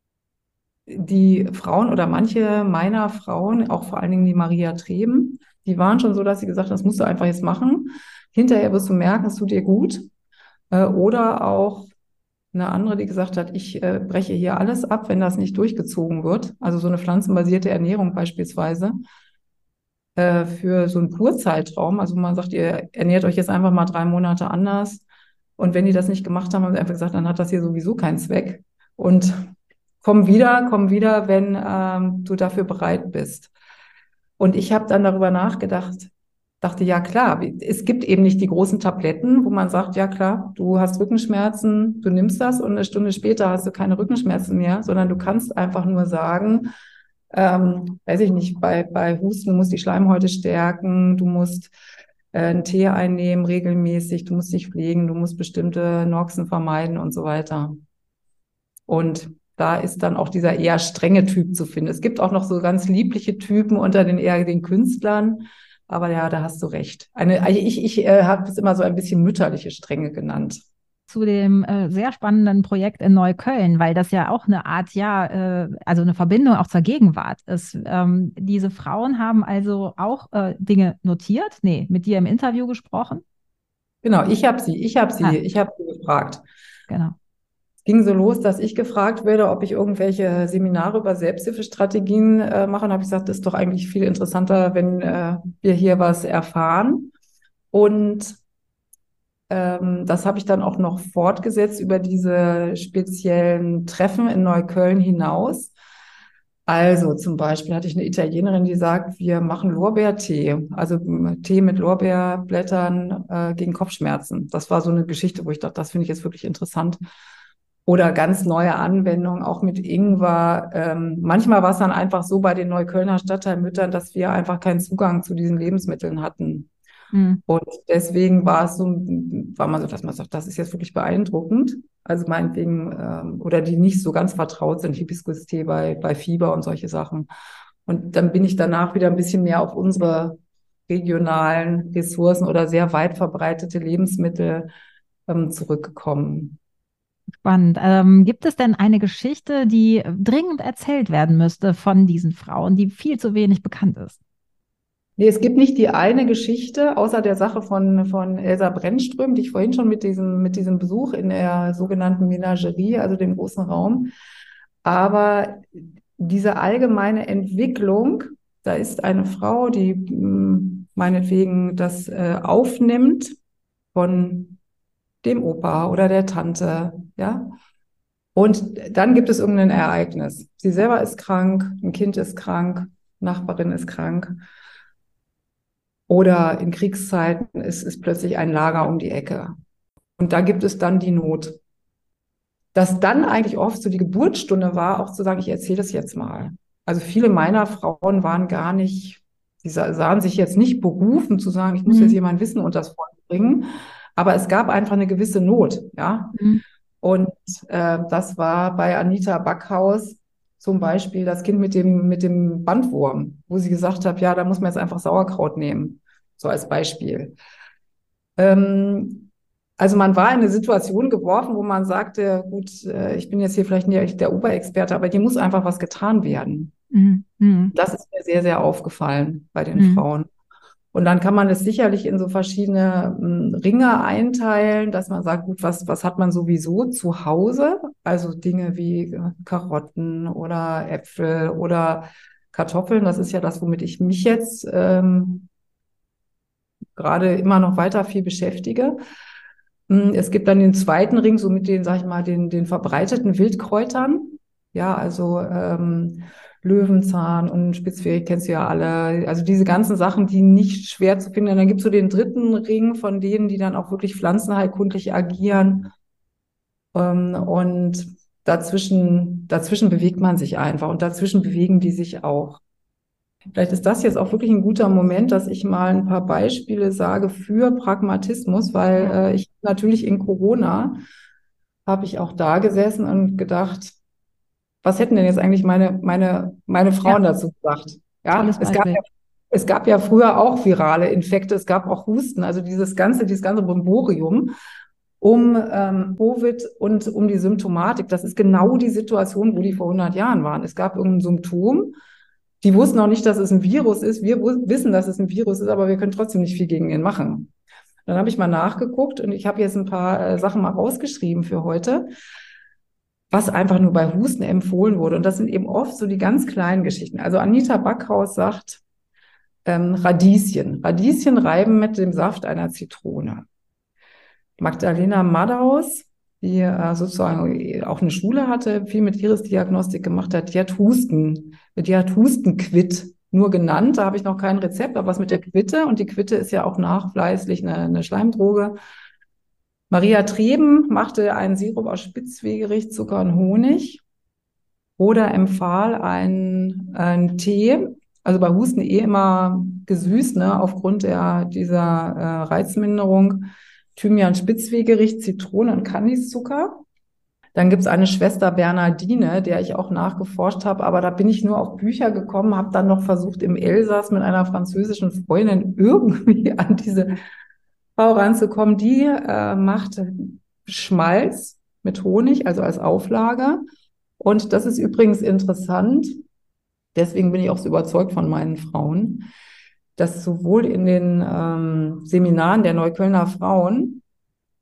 die Frauen oder manche meiner Frauen, auch vor allen Dingen die Maria Treben, die waren schon so, dass sie gesagt haben, das musst du einfach jetzt machen. Hinterher wirst du merken, es tut dir gut. Äh, oder auch eine andere, die gesagt hat, ich äh, breche hier alles ab, wenn das nicht durchgezogen wird. Also so eine pflanzenbasierte Ernährung beispielsweise äh, für so einen Kurzeitraum. Also man sagt, ihr ernährt euch jetzt einfach mal drei Monate anders. Und wenn die das nicht gemacht haben, haben sie einfach gesagt, dann hat das hier sowieso keinen Zweck. Und komm wieder, komm wieder, wenn ähm, du dafür bereit bist. Und ich habe dann darüber nachgedacht, dachte, ja klar, es gibt eben nicht die großen Tabletten, wo man sagt, ja klar, du hast Rückenschmerzen, du nimmst das und eine Stunde später hast du keine Rückenschmerzen mehr, sondern du kannst einfach nur sagen, ähm, weiß ich nicht, bei, bei Husten, du musst die Schleimhäute stärken, du musst äh, einen Tee einnehmen regelmäßig, du musst dich pflegen, du musst bestimmte Noxen vermeiden und so weiter. Und da ist dann auch dieser eher strenge Typ zu finden. Es gibt auch noch so ganz liebliche Typen unter den eher den Künstlern, aber ja, da hast du recht. Eine, also ich ich äh, habe es immer so ein bisschen mütterliche Strenge genannt. Zu dem äh, sehr spannenden Projekt in Neukölln, weil das ja auch eine Art, ja, äh, also eine Verbindung auch zur Gegenwart ist. Ähm, diese Frauen haben also auch äh, Dinge notiert, nee, mit dir im Interview gesprochen. Genau, ich habe sie, ich habe sie, ah. ich habe sie gefragt. Genau ging so los, dass ich gefragt werde, ob ich irgendwelche Seminare über Selbsthilfestrategien äh, mache. Und habe ich gesagt, das ist doch eigentlich viel interessanter, wenn äh, wir hier was erfahren. Und ähm, das habe ich dann auch noch fortgesetzt über diese speziellen Treffen in Neukölln hinaus. Also zum Beispiel hatte ich eine Italienerin, die sagt, wir machen Lorbeertee, also Tee mit Lorbeerblättern äh, gegen Kopfschmerzen. Das war so eine Geschichte, wo ich dachte, das finde ich jetzt wirklich interessant oder ganz neue Anwendungen, auch mit Ingwer. Ähm, manchmal war es dann einfach so bei den Neuköllner Stadtteilmüttern, dass wir einfach keinen Zugang zu diesen Lebensmitteln hatten. Mhm. Und deswegen war es so, war man so, dass man sagt, das ist jetzt wirklich beeindruckend. Also meinetwegen, ähm, oder die nicht so ganz vertraut sind, Hibiskus-Tee bei, bei Fieber und solche Sachen. Und dann bin ich danach wieder ein bisschen mehr auf unsere regionalen Ressourcen oder sehr weit verbreitete Lebensmittel ähm, zurückgekommen. Spannend. Ähm, gibt es denn eine Geschichte, die dringend erzählt werden müsste von diesen Frauen, die viel zu wenig bekannt ist? Nee, es gibt nicht die eine Geschichte, außer der Sache von, von Elsa Brennström, die ich vorhin schon mit diesem, mit diesem Besuch in der sogenannten Menagerie, also dem großen Raum. Aber diese allgemeine Entwicklung, da ist eine Frau, die hm, meinetwegen das äh, aufnimmt von dem Opa oder der Tante, ja. Und dann gibt es irgendein Ereignis. Sie selber ist krank, ein Kind ist krank, Nachbarin ist krank. Oder in Kriegszeiten ist, ist plötzlich ein Lager um die Ecke. Und da gibt es dann die Not. Dass dann eigentlich oft so die Geburtsstunde war, auch zu sagen, ich erzähle das jetzt mal. Also viele meiner Frauen waren gar nicht, sie sahen sich jetzt nicht berufen zu sagen, ich muss mhm. jetzt mein Wissen unters Volk bringen, aber es gab einfach eine gewisse Not, ja. Mhm. Und äh, das war bei Anita Backhaus zum Beispiel das Kind mit dem, mit dem Bandwurm, wo sie gesagt hat, ja, da muss man jetzt einfach Sauerkraut nehmen, so als Beispiel. Ähm, also man war in eine Situation geworfen, wo man sagte, gut, äh, ich bin jetzt hier vielleicht nicht der Oberexperte, aber hier muss einfach was getan werden. Mhm. mhm. Das ist mir sehr, sehr aufgefallen bei den mhm. Frauen. Und dann kann man es sicherlich in so verschiedene hm, Ringe einteilen, dass man sagt, gut, was, was hat man sowieso zu Hause? Also Dinge wie äh, Karotten oder Äpfel oder Kartoffeln. Das ist ja das, womit ich mich jetzt ähm, gerade immer noch weiter viel beschäftige. Hm, es gibt dann den zweiten Ring, so mit den, sag ich mal, den, den verbreiteten Wildkräutern. Ja, also ähm, Löwenzahn und Spitzwegerich kennst du ja alle. Also diese ganzen Sachen, die nicht schwer zu finden. Und dann gibt es so den dritten Ring von denen, die dann auch wirklich pflanzenheilkundlich agieren. Ähm, und dazwischen, dazwischen bewegt man sich einfach und dazwischen bewegen die sich auch. Vielleicht ist das jetzt auch wirklich ein guter Moment, dass ich mal ein paar Beispiele sage für Pragmatismus, weil äh, ich natürlich in Corona habe ich auch da gesessen und gedacht, was hätten denn jetzt eigentlich meine, meine, meine Frauen ja. dazu gesagt? Ja, es gab ja, es gab ja früher auch virale Infekte, es gab auch Husten, also dieses ganze, dieses ganze Brimborium um ähm, Covid und um die Symptomatik. Das ist genau die Situation, wo die vor 100 Jahren waren. Es gab irgendein Symptom, die wussten auch nicht, dass es ein Virus ist. Wir wissen, dass es ein Virus ist, aber wir können trotzdem nicht viel gegen ihn machen. Dann habe ich mal nachgeguckt und ich habe jetzt ein paar äh, Sachen mal rausgeschrieben für heute was einfach nur bei Husten empfohlen wurde. Und das sind eben oft so die ganz kleinen Geschichten. Also Anita Backhaus sagt, ähm, Radieschen. Radieschen reiben mit dem Saft einer Zitrone. Magdalena Madaus, die äh, sozusagen auch eine Schule hatte, viel mit Iris-Diagnostik gemacht hat, die hat Husten, die hat Hustenquit nur genannt. Da habe ich noch kein Rezept, aber was mit der Quitte. Und die Quitte ist ja auch nachweislich eine, eine Schleimdroge. Maria Treben machte einen Sirup aus Spitzwegerich, Zucker und Honig oder empfahl einen, einen Tee, also bei Husten eh immer gesüßt, ne, aufgrund der, dieser äh, Reizminderung. Thymian Spitzwegerich, Zitrone und Kandiszucker. Dann gibt's eine Schwester Bernardine, der ich auch nachgeforscht habe, aber da bin ich nur auf Bücher gekommen, habe dann noch versucht, im Elsass mit einer französischen Freundin irgendwie an diese Frau ranzukommen, die äh, macht Schmalz mit Honig, also als Auflage. Und das ist übrigens interessant. Deswegen bin ich auch so überzeugt von meinen Frauen, dass sowohl in den ähm, Seminaren der Neuköllner Frauen